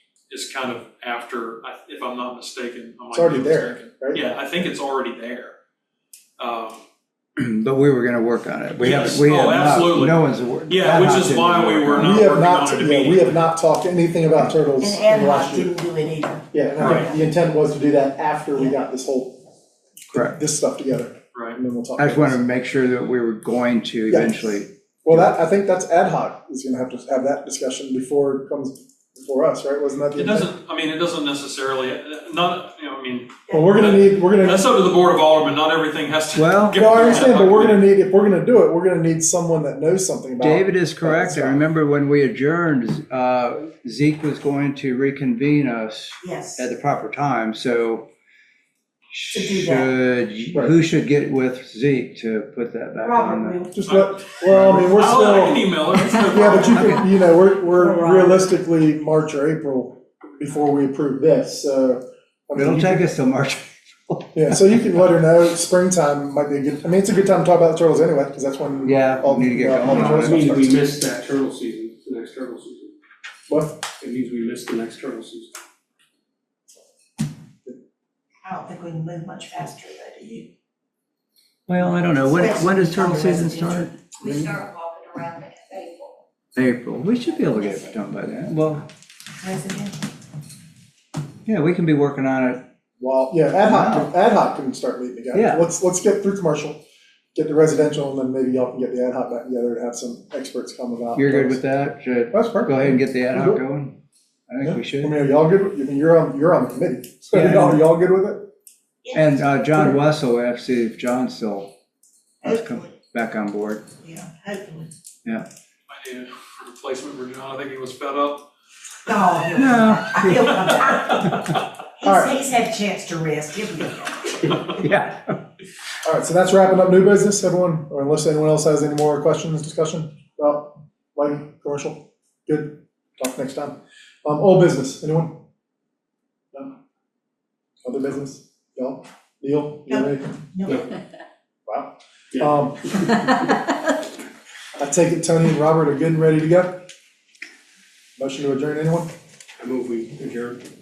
is kind of after, I- if I'm not mistaken. I might It's already be there, mistaken. right? Yeah, I think it's already there. Um, But we were gonna work on it. We haven't, Yes. we Oh, have not, absolutely. no one's. aware- Yeah, which is Adhoc why didn't we work were on not- it. We have working not, on it yeah, we immediately. have not talked anything about turtles And in the last Adhoc year. didn't do it either. Yeah, and I think the intent was to do that after we Yeah. got this whole, Correct. this stuff together, Right, and then we'll talk. I just about wanted this. to make sure that we were going to Yeah. eventually, Well, that, I think that's ad hoc, is gonna have to have that discussion before it comes before us, right? Wasn't that the it intent? doesn't, I mean, it doesn't necessarily, uh, not, you know, I mean, Well, we're gonna need, we're gonna, that's up to the Board of Aldermen, not everything has to. Well- get- no, I understand, but we're gonna need, if we're gonna do it, we're gonna need someone that knows something about. David is correct. I Right. remember when we adjourned, uh, Zeke was going to reconvene us Yes. at the proper time, so To do that. should, Right. who should get with Zeke to put that back on? Robert the- will. Just let, well, I mean, we're I'll- I can still, email her. it's no yeah, but you problem. could, you know, we're, We're we're on. realistically March or April before we approve this, so. I mean, It'll you take us till March. Yeah, so you can let her know springtime might be a good, I mean, it's a good time to talk about the turtles anyway, because that's when. Yeah, all need to get the- all the going on turtles it. It means we start. missed that turtle season, the next turtle season. What? It means we missed the next turtle season. Mm-hmm. I don't think we can move much faster, though, do you? Well, I don't know. When, when does turtle season start? We Mm-hmm. start walking around next April. April. We should be able to get it done by then. Well, Residential. yeah, we can be working on it. Well, yeah, ad hoc, can- ad hoc can start meeting again. Yeah. Let's, let's get through commercial, get the residential, and then maybe y'all can get the ad hoc back together and have some experts come about. You're good with that? Should That's perfect. go ahead and get the ad hoc We'll do going? I think we I should. mean, are y'all good, with- I mean, you're on, you're on the committee, so Yeah. y'all, y'all good with it? And uh, John Wessel, we have to see if John still has come Hopefully, back on board. yeah, hopefully. I need a replacement for John, I think he was fed up. No, he'll- No. he'll come back. All He's, right. he's had a chance to rest, he'll be back. Yeah. All right, so that's wrapping up new business, everyone, or unless anyone else has any more questions, discussion about lighting, commercial, good, talk next time. Um, old business, anyone? No? Other business, y'all, Neil, you have anything? No. Wow. Yeah. Um, I take it Tony and Robert are getting ready to go? Motion to adjourn, anyone? I move we adjourn.